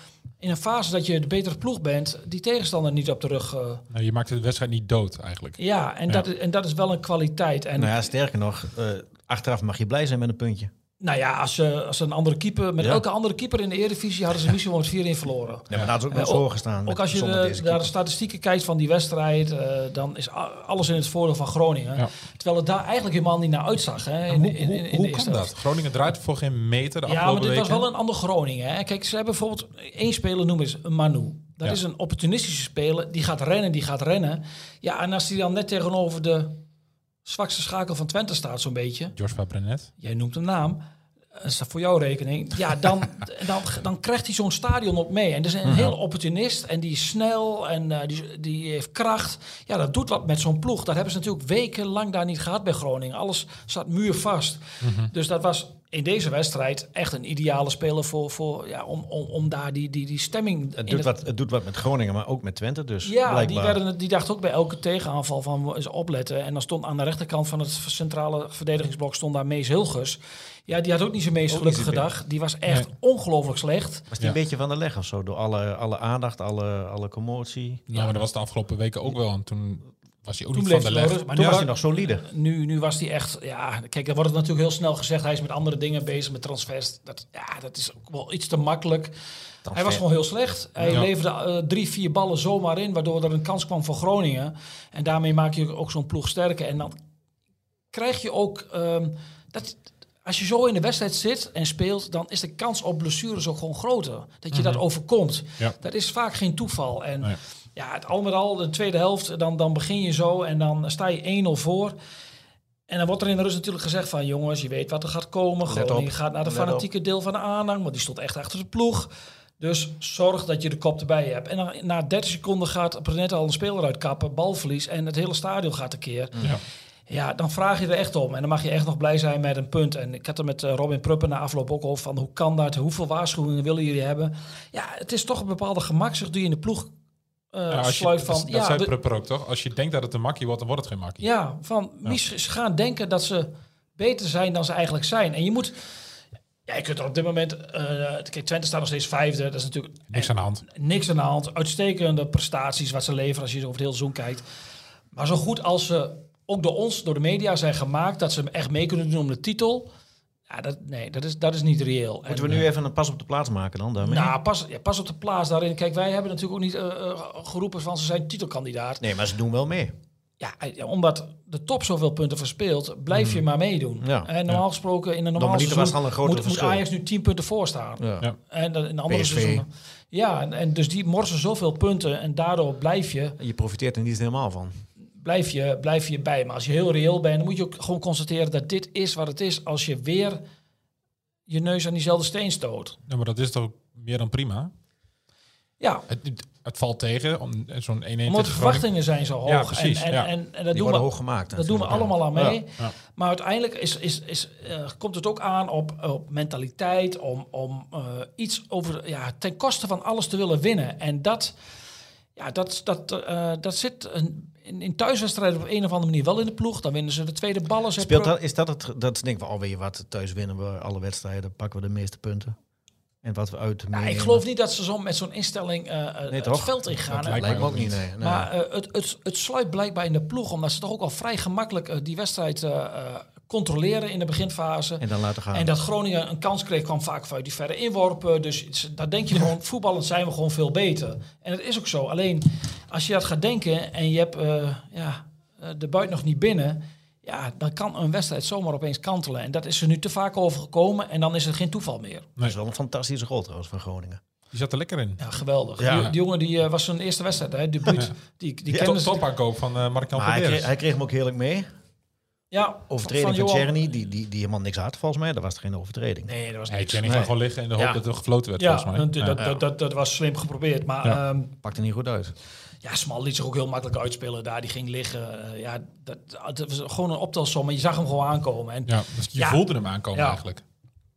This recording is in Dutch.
in een fase dat je de betere ploeg bent, die tegenstander niet op de rug. eh, Nou, je maakt de wedstrijd niet dood eigenlijk. ja, en, Ja. Dat, en dat is wel een kwaliteit. En Nou ja, sterker nog, eh, achteraf mag je blij zijn met een puntje. Nou ja, als, ze als ze een andere keeper, met Ja. elke andere keeper in de Eredivisie hadden ze misschien wel met 4-1 verloren. Ja, maar daar is ook nog Eh, ook- zo gestaan. Ook met- als je zonder de, deze naar de keeper. statistieken kijkt van die wedstrijd, eh, dan is a- alles in het voordeel van Groningen. Ja. Terwijl het daar eigenlijk helemaal niet naar uitzag. Hè, in, hoe in- in- hoe, in de hoe eerste kan dat? helft. Groningen draait voor geen meter de Ja, maar afgelopen dit was weken. wel een ander Groningen. Hè. Kijk, ze hebben bijvoorbeeld één speler, noemen ze een Manu. Dat Ja. is een opportunistische speler, die gaat rennen, die gaat rennen. Ja, en als die dan net tegenover de zwakste schakel van Twente staat, zo'n beetje Joshua Brenet. jij noemt een naam, eh, is dat voor jouw rekening? Ja, dan, dan, dan krijgt hij zo'n stadion op mee. En dat is een heel opportunist en die is snel en eh, die, die heeft kracht. Ja, dat doet wat met zo'n ploeg. Dat hebben ze natuurlijk wekenlang daar niet gehad bij Groningen. Alles zat muurvast. Mhm. Dus dat was in deze wedstrijd echt een ideale speler voor, voor, ja, om, om, om daar die, die, die stemming... in het, doet wat, het doet wat met Groningen, maar ook met Twente dus. ja, die, blijkbaar. werden, het- die dacht ook bij elke tegenaanval van we eens opletten. En dan stond aan de rechterkant van het centrale verdedigingsblok stond daar Mees Hilgers. Ja, die had ook niet zijn meest Ook niet gelukkige zijn dag. Die was echt ongelooflijk slecht. Was die Ja. een beetje van de leg of zo? Door alle, alle aandacht, alle, alle commotie? Nou, maar dat was de afgelopen weken ook wel. En toen was hij ook Toen niet van bleef de hij leg. wel- maar Toen toen was wa- hij nog solide. Nu, nu was hij echt, ja, kijk, dan wordt het natuurlijk heel snel gezegd. Hij is met andere dingen bezig, met transfers. Dat, ja, dat is ook wel iets te makkelijk. Hij was gewoon heel slecht. Hij Ja. leverde eh, drie, vier ballen zomaar in, waardoor er een kans kwam voor Groningen. En daarmee maak je ook zo'n ploeg sterker. En dan krijg je ook, ehm, dat, als je zo in de wedstrijd zit en speelt, dan is de kans op blessures ook gewoon groter. Dat je dat overkomt. Mhm. Ja. Dat is vaak geen toeval. En Nee. ja, het al met al, de tweede helft, dan, dan begin je zo en dan sta je 1-0 voor. En dan wordt er in de rust natuurlijk gezegd van... jongens, je weet wat er gaat komen. op. Groningen gaat naar de Let fanatieke deel van de aanhang... want die stond echt achter de ploeg. Dus zorg dat je de kop erbij hebt. En dan, na 30 seconden gaat Brenet al een speler uitkappen... balverlies en het hele stadion gaat tekeer. Ja. Ja, dan vraag je er echt om. En dan mag je echt nog blij zijn met een punt. En ik had er met eh, Robin Pruppen na afloop ook over van... hoe kan dat? Hoeveel waarschuwingen willen jullie hebben? Ja, het is toch een bepaalde gemakzucht die je in de ploeg eh Ja, als je, sluit van... dat dat zei we- Prupper ook, toch? Als je denkt dat het een makkie wordt, dan wordt het geen makkie. ja, van mis- ze gaan denken dat ze beter zijn dan ze eigenlijk zijn. En je moet... Ja, je kunt er op dit moment... eh kijk, Twente staat nog steeds vijfde. Dat is natuurlijk Niks aan de hand. niks aan de hand. Uitstekende prestaties wat ze leveren als je over het hele seizoen kijkt. Maar zo goed als ze ook door ons, door de media zijn gemaakt... dat ze echt mee kunnen doen om de titel... Ja, dat, nee, dat is, dat is niet reëel. Moeten En- eh, we nu even een pas op de plaats maken dan? Daarmee? nou, pas, ja, pas op de plaats daarin. Kijk, wij hebben natuurlijk ook niet eh, eh, geroepen van ze zijn titelkandidaat. Nee, maar ze doen wel mee. Ja, eh, omdat de top zoveel punten verspeelt, blijf je maar meedoen. Hmm. Ja. en normaal gesproken in een normaal Normaliter seizoen was het al een groter moet, moet verschil. Ajax nu 10 punten voor staan. Ja. Ja. En dan in andere PSV. seizoenen. Ja, en, en dus die morsen zoveel punten en daardoor blijf je, Je profiteert er niet helemaal van. blijf, je, blijf je bij. Maar als je heel reëel bent, dan moet je ook gewoon constateren dat dit is wat het is als je weer je neus aan diezelfde steen stoot. Ja, maar dat is toch meer dan prima? Ja, Het, het, het valt tegen, om- zo'n 1-1 omdat de tegen Groningen. verwachtingen zijn zo hoog. Ja, precies, En, en, ja. en, en, dat Die doen we worden hoog gemaakt. Dat doen we natuurlijk. allemaal aan mee. ja. Maar uiteindelijk is, is, is, eh, komt het ook aan op, op mentaliteit, om, om eh, iets over, ja, ten koste van alles te willen winnen. En dat, ja, dat, dat, eh, dat zit een, in, in thuiswedstrijden op een of andere manier wel in de ploeg. Dan winnen ze de tweede ballen. Ze Speelt dat, is dat het, dat ze denken we alweer wat, thuis winnen we alle wedstrijden, pakken we de meeste punten. En wat we uit Ja, ik meenemen. geloof niet dat ze zo met zo'n instelling eh, eh, het toch? veld ingaan. Dat lijkt Lijkt me ook Nee. niet, nee. nee. Maar eh, het, het, het sluit blijkbaar in de ploeg, omdat ze toch ook al vrij gemakkelijk eh, die wedstrijd eh, eh, controleren in de beginfase. en dan laten gaan. eh, En dat Groningen een kans kreeg, kwam vaak vanuit die verre inworpen. Dus ze- daar denk je gewoon, voetballend zijn we gewoon veel beter. En dat is ook zo. Alleen, als je dat gaat denken en je hebt eh, ja, eh, de buit nog niet binnen... Ja, dan kan een wedstrijd zomaar opeens kantelen. En dat is er nu te vaak overgekomen en dan is het geen toeval meer. dat is wel een fantastische goal trouwens van Groningen. Die zat er lekker in. Ja, geweldig. Ja. Die, die jongen die, eh, was zijn eerste wedstrijd, hè, debuut. Die, die Top, kende ze- topaankoop van eh Mark-Jan dus- Maar hij, kreeg, Verderens. hij kreeg hem ook heerlijk mee. Ja, Overtreding van, Johan- Tjerni, die, die, die helemaal niks had volgens mij. Dat was er geen overtreding. Nee, dat was Nee, niks. Jenny ging Nee. gewoon liggen in de hoop Ja. dat er gefloten werd, Ja, volgens mij. dat, dat, Ja. dat, dat, dat was slim geprobeerd. Maar Ja. ehm, Pakte niet goed uit. Ja, Smal liet zich ook heel makkelijk uitspelen daar. Die ging liggen. Eh, ja, dat, dat was gewoon een optelsom. En je zag hem gewoon aankomen. En, Ja, dus je Ja. voelde hem aankomen Ja. eigenlijk.